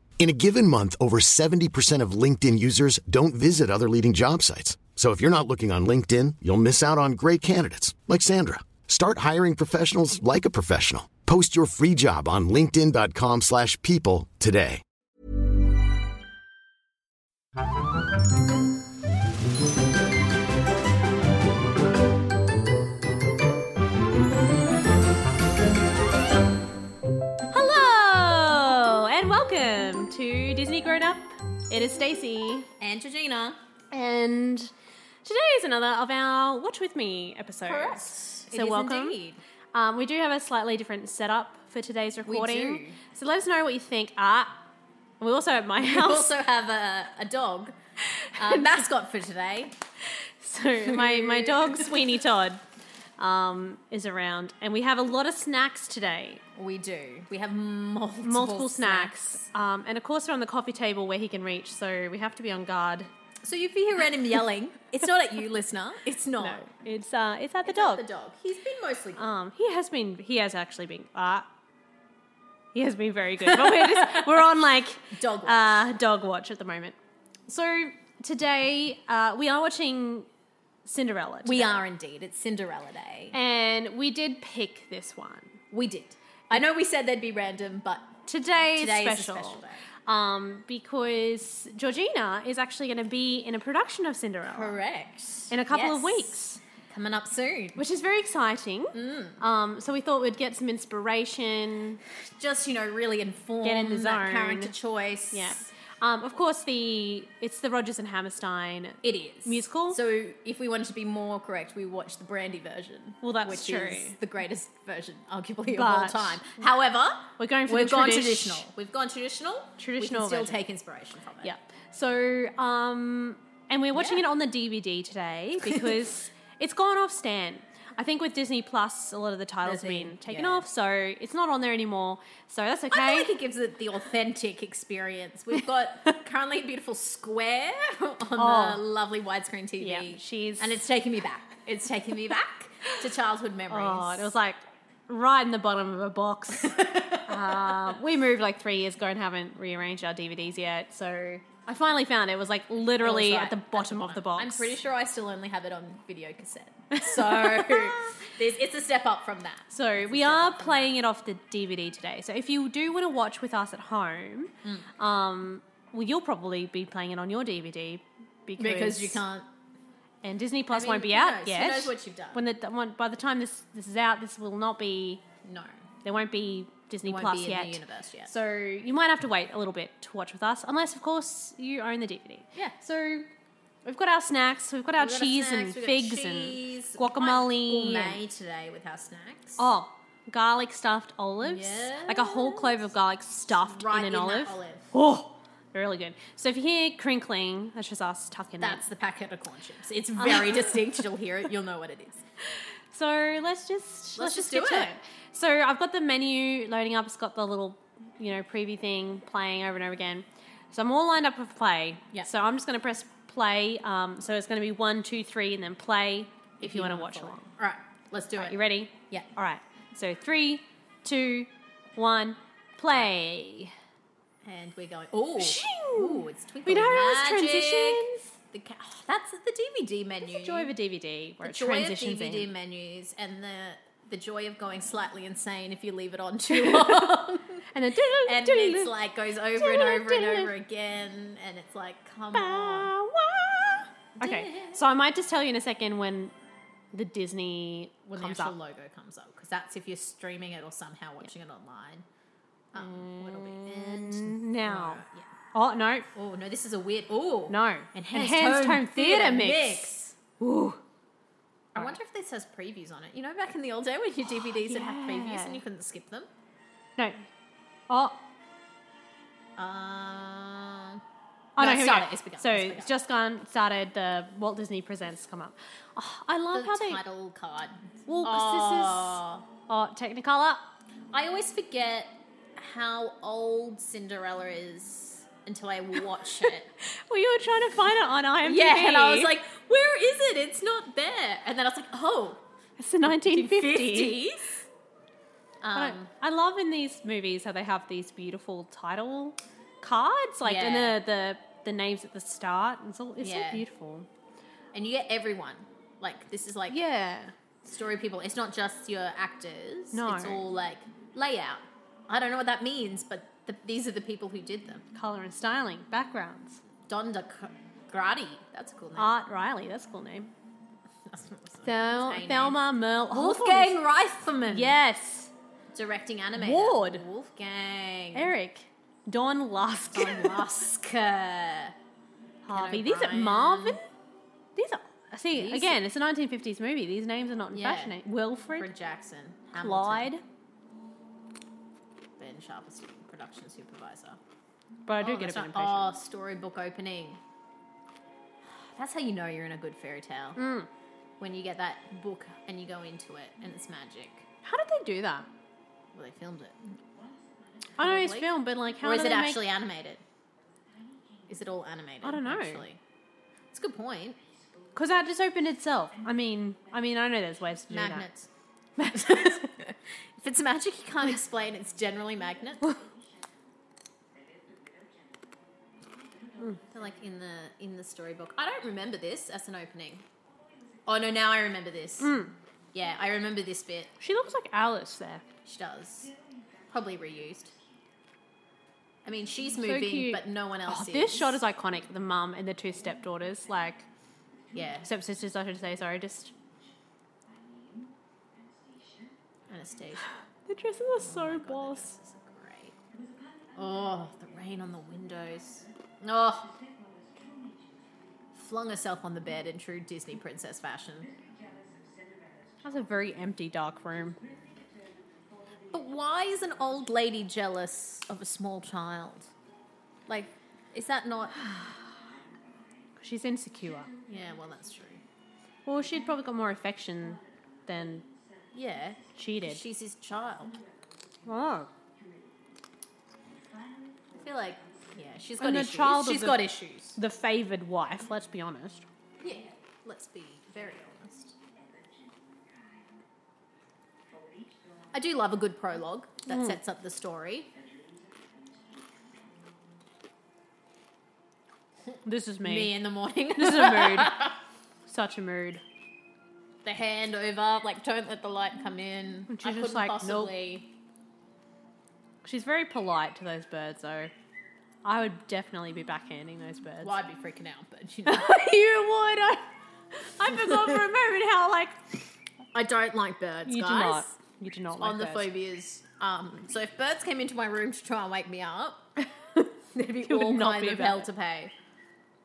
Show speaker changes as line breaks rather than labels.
In a given month, over 70% of LinkedIn users don't visit other leading job sites. So if you're not looking on LinkedIn, you'll miss out on great candidates like Sandra. Start hiring professionals like a professional. Post your free job on linkedin.com slash people today.
Hello and welcome to Disney Grown Up. It is Stacey
and Georgina.
and today is another of our Watch With Me episodes. So
It is
welcome.
indeed.
Um, we do have a slightly different setup for today's recording.
do.
So let us know what you think. Ah, we also at my
We
house.
also have a, a dog, Um, a mascot for today.
So my, my dog Sweeney Todd um, is around, and we have a lot of snacks today.
We do. We have multiple,
Multiple snacks, Um, and of course they're on the coffee table where he can reach. So we have to be on guard.
So if you hear random yelling, it's not at you, listener. It's not.
No, it's uh, it's at the
It's
dog.
at the dog. He's been mostly. good.
Um, he has been. He has actually been. Uh, he has been very good. But we're just we're on like
Dog watch.
uh, dog watch at the moment. So today uh, we are watching Cinderella.
we
today.
are indeed. It's Cinderella Day.
and we did pick this one.
we did. I know we said they'd be random, but
Today is
Today is a
special.
special day.
Um, because Georgina is actually going to be in a production of Cinderella
correct.
in a couple of
Yes.
weeks.
Coming up soon.
Which is very exciting.
Mm.
Um, so we thought we'd get some inspiration.
Just, you know, really inform
Get in the
that
zone.
character choice.
Yeah. Um, of course, the it's the Rogers and Hammerstein.
It is
Musical?
So if we wanted to be more correct, we watched the Brandy version.
Well, that's
which
true.
is the greatest version, arguably of all
But-
time. However,
We're going for
we've
the
gone
tradish-
traditional. We've gone traditional.
Traditional
We can still
version.
take inspiration from it.
Yeah. So, um, and we're watching
Yeah.
it on the DVD today because it's gone off Stan. I think with Disney Plus, a lot of the titles have
There's a-
been taken
yeah.
off, so it's not on there anymore. So that's okay.
I feel like it gives it the authentic experience. We've got currently a beautiful square on
Oh.
the lovely widescreen TV.
Yeah, she's-
and it's taking me back. It's taking me back to childhood memories.
Oh, and it was like right in the bottom of a box. uh, we moved like three years ago and haven't rearranged our DVDs yet. So I finally found it, was like
It was
literally
like
at the bottom of the box.
I'm pretty sure I still only have it on video cassette. So there's, it's a step up from that.
So we are playing it off the DVD today. So if you do want to watch with us at home,
Mm.
um, well, you'll probably be playing it on your DVD because,
because you can't.
And Disney Plus
mean,
won't be
who
out
knows? Who
yet.
knows what you've done?
When the when, by the time this this is out, this will not be.
No,
There won't be Disney
won't
Plus
be in
yet.
the universe yet.
So you might have to wait a little bit to watch with us, unless of course you own the DVD.
Yeah.
So. We've got our snacks, we've got our
We've got our
cheese
snacks,
and
we've got
figs
cheese.
and guacamole.
Quite
and-
gourmet today with our snacks.
Oh, garlic stuffed olives. Like a whole
Yes.
clove of garlic stuffed
Right
in an
in
olive.
that olive.
Oh, really good. So if you hear crinkling, that's just us tucking
that's
that.
the packet of corn chips. It's very distinct. You'll hear it. You'll know what it is.
So let's just let's, just
just
get
do
to
it.
it. So I've got the menu loading up. It's got the little you know preview thing playing over and over again. So I'm all lined up for play.
Yeah.
So I'm just going to press play. Um, so it's going to be one, two, three, and then play if, you, want to
wanna
watch
follow.
along.
All right, let's do it.
You ready?
Yeah.
All right. So three, two, one, play.
And we're going. Oh,
Shing!
Ooh, it's twinkly
We don't have
magic.
transitions.
The ca- oh, that's the DVD menu.
The joy of a DVD where
the
it
joy of
transitions
DVD
in.
menus and the the joy of going slightly insane if you leave it on too long.
And then,
and it's like goes over and over and over again, and it's like, come on.
Okay, so I might just tell you in a second when the Disney
When the
comes
actual
up.
logo comes up, because that's if you're streaming it or somehow watching it online. Um, what'll be and
Now.
yeah.
Oh, no.
Oh no, this is a weird. Oh
No.
enhanced,
Enhanced
home,
Home
theater,
Theatre
mix.
Mix.
I wonder if this has previews on it. You know, back in the old day when your DVDs would have previews
yeah.
and you couldn't skip them.
No. Oh,
Um,
oh no,
No,
here we
start
go.
it. It's begun.
So
It's begun.
it's just gone, started, the Walt Disney Presents come up. Oh, I love how
the
they.
title card.
Well, 'cause this is-
Oh.
Oh, Technicolor.
I always forget how old Cinderella is until I watch it.
Well, you were trying to find it on IMDb.
yeah, and I was like, where is it? It's not there. And then I was like, oh,
it's the 1950s.
50s?
But
Um,
I love in these movies how they have these beautiful title cards, like and
Yeah.
the, the the names at the start. It's all it's
Yeah.
so beautiful.
and you get everyone. Like, this is like
Yeah,
story people. It's not just your actors.
No.
It's all like layout. I don't know what that means, but the, these are the people who did them.
color and styling, backgrounds.
Donda Grady. That's a cool name.
Art Riley, that's a cool name.
That's not- that's not-
Thel-
that's a name.
Thelma Merle.
Wolfgang Reitherman.
Yes.
Directing anime.
Ward.
Wolfgang.
Eric. Dawn Lusk.
Don Lusker.
Harvey. These are
O'Brien.
Marvin. These are. See,
These-
again, it's a 1950s movie. These names are not in
Yeah.
fashion. name. Wilfred.
Fred Jackson. Hamilton.
Clyde.
Ben Sharp is production supervisor.
But I do
oh,
get a
that's
bit
right.
impatient.
Oh, storybook opening. That's how you know you're in a good fairy tale.
Mm.
When you get that book and you go into it and it's magic.
How did they do that?
Well, they filmed it.
I know it's
Probably.
film, but like, how
or is
do
it
they
actually
Make...
animated? Is it all animated?
I don't know.
Actually, it's a good point.
Because that just opened itself. I mean, I mean, I know there's ways to do
Magnets. if it's magic, you can't explain. It's generally magnet. They're like in the in the storybook. I don't remember this as an opening. Oh no, now I remember this.
Hmm.
Yeah, I remember this bit.
that. She looks like Alice there.
She does. Probably reused. I mean, she's
So
moving,
cute.
but no one else
Oh,
is.
this shot is iconic. The mum and the two stepdaughters, like
yeah,
stepsisters, I should say. Sorry, just
Anastasia.
the dresses are
Oh
so boss.
This is great. Oh, the rain on the windows. Oh. Flung herself on the bed in true Disney princess fashion.
That's a very empty, dark room.
But why is an old lady jealous of a small child? Like, is that not.
She's insecure.
Yeah, well, that's true.
Well, she'd probably got more affection than
Yeah.
cheated.
She's his child.
oh,
I feel like, yeah, she's got
And the
issues.
child of
She's
the-
got issues.
the favored wife. Let's be honest.
Yeah, let's be very honest. I do love a good prologue that
Mm.
sets up the story.
This is
Me
me.
in the morning.
This is a mood. Such a mood.
the hand over, like don't let the light come in.
And she's
I
just
couldn't
like, nope.
possibly.
She's very polite to those birds, though. I would definitely be backhanding those birds.
Well, I'd be freaking out, but you know,
you would. I, I forgot for a moment how like
I don't like birds,
you do
guys.
not. You do not like
on the
birds.
phobias. Um, so if birds came into my room to try and wake me up, there'd be
would
all
not
kind
be
of
about
hell
it.
to pay.